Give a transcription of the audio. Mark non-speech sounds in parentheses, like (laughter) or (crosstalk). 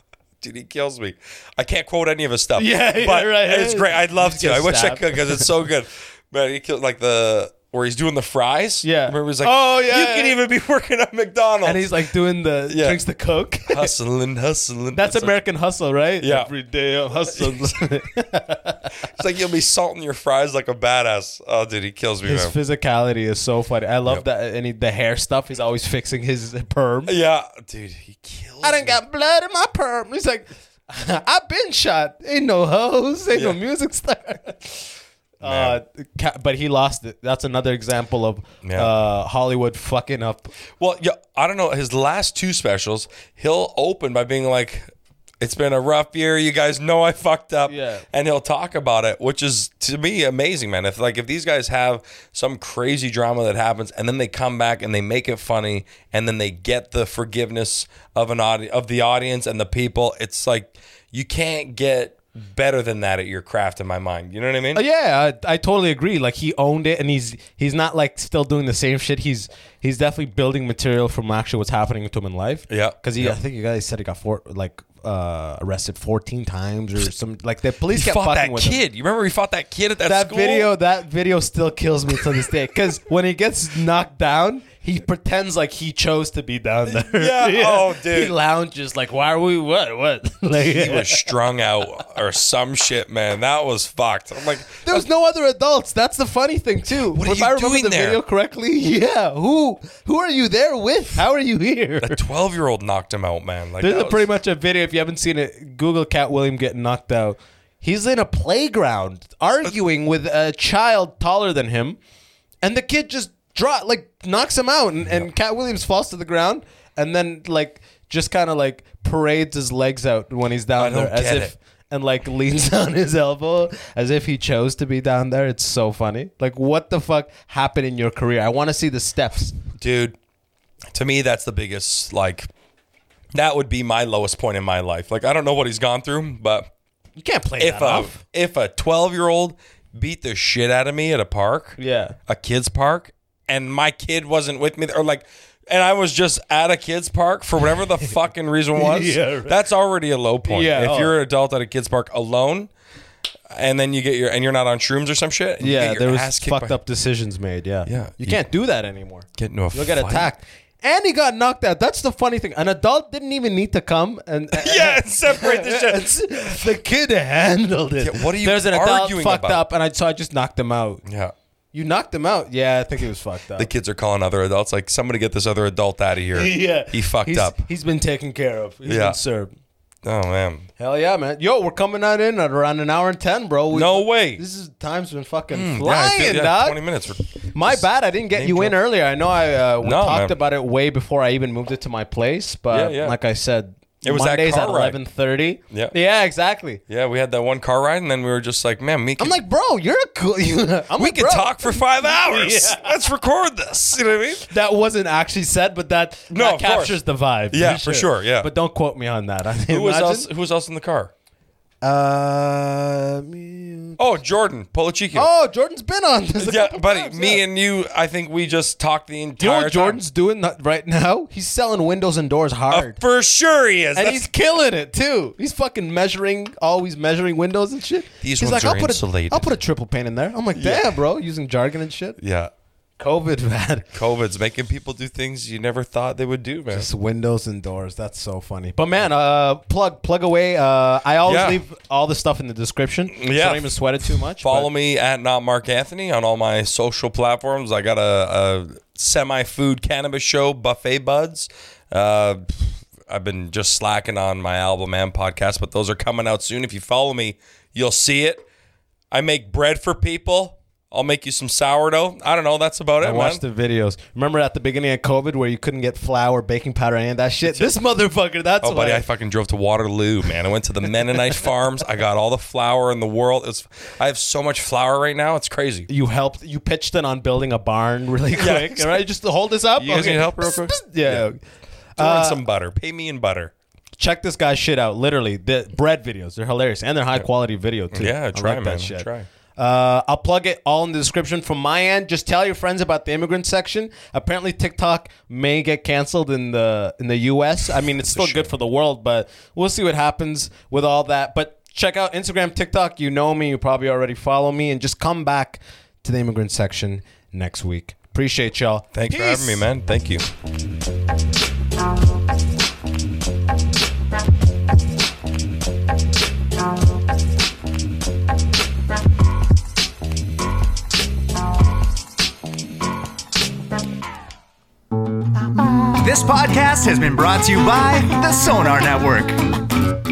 Dude, he kills me. I can't quote any of his stuff. Yeah, yeah, but right. It's great. I'd love to. Just I wish I stop. could because it's so (laughs) good. Man, he killed like the where he's doing the fries. Yeah. remember he's like, Oh, yeah, you yeah, could yeah." even be working at McDonald's. And he's like doing the Yeah. drinks the coke. (laughs) hustling, hustling. That's hustling. American hustle, right? Yeah. Every day I hustle. (laughs) It's like you'll be salting your fries like a badass. Oh, dude, he kills me, his man. physicality is so funny. I love Yep. that. And he, the hair stuff. He's always fixing his perm. yeah, dude, he kills. I done me. got blood in my perm. He's like, (laughs) I've been shot. Ain't no hoes. Ain't no Yeah. (laughs) music star. (laughs) Uh, ca- but he lost it. That's another example of Yeah. uh, Hollywood fucking up. Well, yeah, I don't know. His last two specials, he'll open by being like, "It's been a rough year. You guys know I fucked up." Yeah. and he'll talk about it, which is to me amazing, man. If like if these guys have some crazy drama that happens, and then they come back and they make it funny, and then they get the forgiveness of an audi- of the audience and the people, it's like you can't get better than that at your craft. In my mind, you know what I mean? Uh, yeah, I, I totally agree. Like he owned it, and he's he's not like still doing the same shit. He's he's definitely building material from actually what's happening to him in life. Yeah. because he Yeah. I think you guys said he got four like uh, arrested fourteen times or some like the police He kept fought that fucking with him. kid. You remember he fought that kid at that, that school? video that video still kills me to this day because when he gets knocked down he pretends like he chose to be down there (laughs) Yeah, oh, dude. he lounges like why are we what what (laughs) like He was strung out or some shit, man. That was fucked. I'm like, there was no other adults that's the funny thing too are if you i remember doing the there? video correctly (laughs) yeah who who are you there with how are you here a 12 year old knocked him out, man. Like, This that is was- pretty much a video. If you haven't seen it, Google Cat William getting knocked out. He's in a playground arguing with a child taller than him, and the kid just draw like knocks him out, and, and Cat Williams falls to the ground, and then like just kind of like parades his legs out when he's down I don't there, as get if it. and like leans (laughs) on his elbow as if he chose to be down there. It's so funny. Like what the fuck happened in your career? I want to see the steps. dude, to me, that's the biggest, like, that would be my lowest point in my life. Like, I don't know what he's gone through, but You can't play if uh, that a, off. if a 12 year old beat the shit out of me at a park, Yeah. a kid's park, and my kid wasn't with me, or like, and I was just at a kid's park for whatever (laughs) the fucking reason was. Yeah, right. That's already a low point. Yeah, if oh. you're an adult at a kid's park alone, and then you get your and you're not on shrooms or some shit. and you get Yeah, your there was ass kicked fucked by- up decisions made. Yeah, Yeah, You, you- can't do that anymore. Get into a You'll get fight. attacked. And he got knocked out. That's the funny thing. An adult didn't even need to come (laughs) and (laughs) Yeah, (laughs) separate the shit. the kid handled it. Yeah, what are you There's an adult arguing fucked about? up, and I so I just knocked him out. Yeah. You knocked him out. Yeah, I think he was fucked up. (laughs) The kids are calling other adults like, somebody get this other adult out of here. yeah, He fucked He's- up. He's been taken care of. He's Yeah. been served. Oh, man. Hell yeah, man! Yo, we're coming out in at around an hour and ten, bro. We- No way. This is time's been fucking (laughs) Yeah, I flying, feel- yeah, dog. 20 minutes. My bad, I didn't get name you in drop. earlier. I know I uh, we No, talked man. about it way before I even moved it to my place, but Yeah, yeah. like I said, It was that Mondays car at ride. eleven thirty. Yeah. yeah, exactly. Yeah, we had that one car ride, and then we were just like, man, we can, I'm like, bro, you're a cool. (laughs) I'm we like, can bro, talk for five hours. Let's record this. You know what I mean? (laughs) That wasn't actually said, but that, No, that of course. captures the vibe. Yeah, for sure, yeah. but don't quote me on that. (laughs) I Who was, imagine. else, who was else in the car? Uh, me- Oh, Jordan Polichikio. oh, Jordan's been on this. a yeah, couple buddy. times, me yeah. and you, I think we just talked the entire you know what time. Jordan's doing not- right now? He's selling windows and doors Uh, hard. for sure he is. and That's- he's killing it too. He's fucking measuring, always measuring windows and shit. These he's ones like, are I'll put insulated." A, I'll put a triple pane in there. I'm like, damn, bro, using jargon and shit. yeah. (laughs) COVID, man. COVID's making people do things you never thought they would do, man. It's windows and doors. That's so funny. But man, uh, plug plug away. Uh, I always Yeah. leave all the stuff in the description. Yeah. so don't even sweat it too much. Follow but- me at not Mark Anthony on all my social platforms. I got a, a semi food cannabis show, Buffet Buds. Uh, I've been just slacking on my album and podcast, but those are coming out soon. If you follow me, you'll see it. I make bread for people. I'll make you some sourdough. I don't know. That's about it, I man. watched the videos. Remember at the beginning of COVID where you couldn't get flour, baking powder, any of that shit? (laughs) This motherfucker, that's Oh, what buddy, I fucking drove to Waterloo, man. I went to the Mennonite farms. I got all the flour in the world. It's, I have so much flour right now. It's crazy. you helped you pitched in on building a barn (laughs) really quick. All right, just to hold this up. You guys need help real quick? yeah. Throw Uh, in some butter. Pay me in butter. Check this guy's shit out. Literally, the bread videos. They're hilarious and they're high quality video too. Yeah, I try, man. like That shit. Try. Uh, I'll plug it all in the description from my end. Just tell your friends about the immigrant section. Apparently, TikTok may get canceled in the in the U.S. (laughs) I mean, it's still good for the world, but we'll see what happens with all that. But check out Instagram, TikTok. You know me. You probably already follow me, and just come back to the immigrant section next week. Appreciate y'all. Thanks for having me, Peace. man. Thank you. This podcast has been brought to you by the Sonar Network.